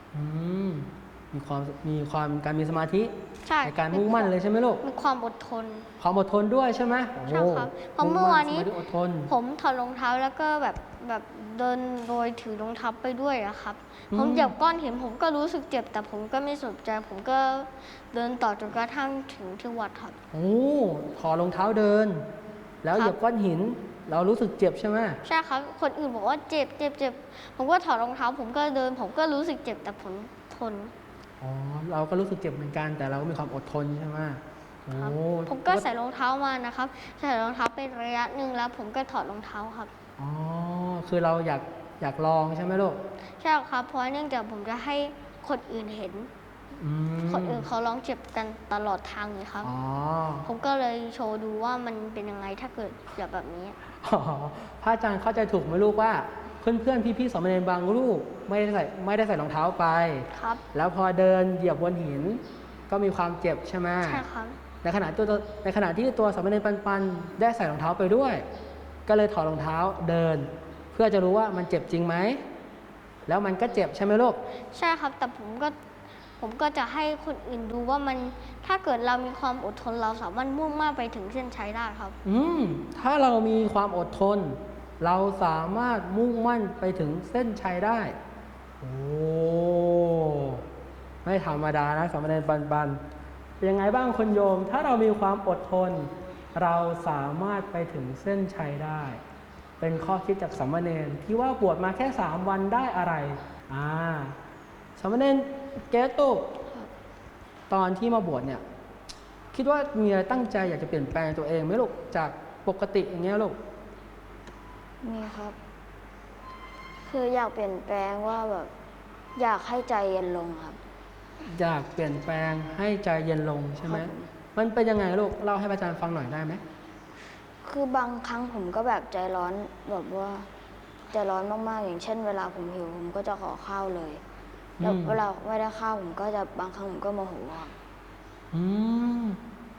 อืมมีความมีความการมีสมาธิใช่ในการมุ่งมั่นเลยใช่ไหมลูกมีความอดทน ความอดทนด้วยใช่ไหมโอ้โหใช่ครับเพราะเมื่อวานนี้งมั่สมาธิอดทนผมถอดรองเท้าแล้วก็แบบแบบเดินโดยถือรองเท้าไปด้วยอะครับอืมผมเหยียบก้อนหินผมก็รู้สึกเจ็บ แต่ผมก็ไม่สนใจผมก็เดินต่อจนกระทั่งถึงที่วัดครับโอ้ถอดรองเท้าเดิน แล้วครับเหยียบก้อนหิน เรารู้สึกเจ็บใช่ไหมใช่ครับ คนอื่นบอกว่าเจ็บเจ็บเจ็บผมก็ถอดรองเท้า ผมก็เดิน ผมก็รู้สึกเจ็บแต่ผมทนอ๋อเราก็รู้สึกเจ็บเหมือนกันแต่เราก็มีความอดทนใช่ไหมโอ้ครับผมก็ใส่รองเท้ามานะครับ ใส่รองเท้าไประยะหนึ่งแล้ว ผมก็ถอดรองเท้าครับอ๋อคือเราอยากอยากลองใช่ไหมลูกใช่ครับ เพราะเนื่องจากผมจะให้คนอื่นเห็นอืมคนอื่นเขาร้องเจ็บกันตลอดทางเลยครับอ๋อผมก็เลยโชว์ดูว่ามันเป็นยังไงถ้าเกิดแบบแบบนี้อ๋อ พระอาจารย์เข้าใจถูกไหมลูกว่าเพื่อนๆพี่ๆสามเณรบางรูปไม่ได้ใส่ไม่ได้ใส่รองเท้าไป ครับ แล้วพอเดินเหยียบบนหิน ก็มีความเจ็บใช่ไหมใช่ครับ ในขณะตัวในขณะที่ตัวสามเณรปันปันได้ใส่รองเท้าไปด้วย ก็เลยถอดรองเท้าเดิน เพื่อจะรู้ว่ามันเจ็บจริงไหมแล้วมันก็เจ็บใช่ไหมลูก ใช่ครับ แต่ผมก็ ผมก็จะให้คนอื่นดูว่ามันถ้าเกิดเรามีความอดทนเราสามารถมุ่งมั่นไปถึงเส้นชัยได้ครับ อืม ถ้าเรามีความอดทน เราสามารถมุ่งมั่นไปถึงเส้นชัยได้ โอ้ไม่ธรรมดานะสามเณรปันปันเป็นยังไงบ้างคุณโยม ถ้าเรามีความอดทน เราสามารถไปถึงเส้นชัยได้ เป็นข้อคิดจากสามเณรที่ว่าบวชมาแค่ 3 วันได้อะไร อ่าสามเณร เกตุตอนที่มาบวชเนี่ย คิดว่ามีอะไรตั้งใจอยากจะเปลี่ยนแปลงตัวเองไหมลูกจากปกติอย่างเงี้ยลูกมีครับ คืออยากเปลี่ยนแปลงว่าแบบ อยากให้ใจเย็นลงครับ อยากเปลี่ยนแปลงให้ใจเย็นลงใช่ไหมครับผม มันเป็นยังไงลูกเล่าให้อาจารย์ฟังหน่อยได้ไหมคือบางครั้งผมก็แบบใจร้อนแบบว่าใจร้อนมากๆ อย่างเช่น เวลาผมหิวผมก็จะขอข้าวเลย แล้วอืมเวลาไม่ได้ข้าวผมก็จะบางครั้งผมก็โมโหครับอืม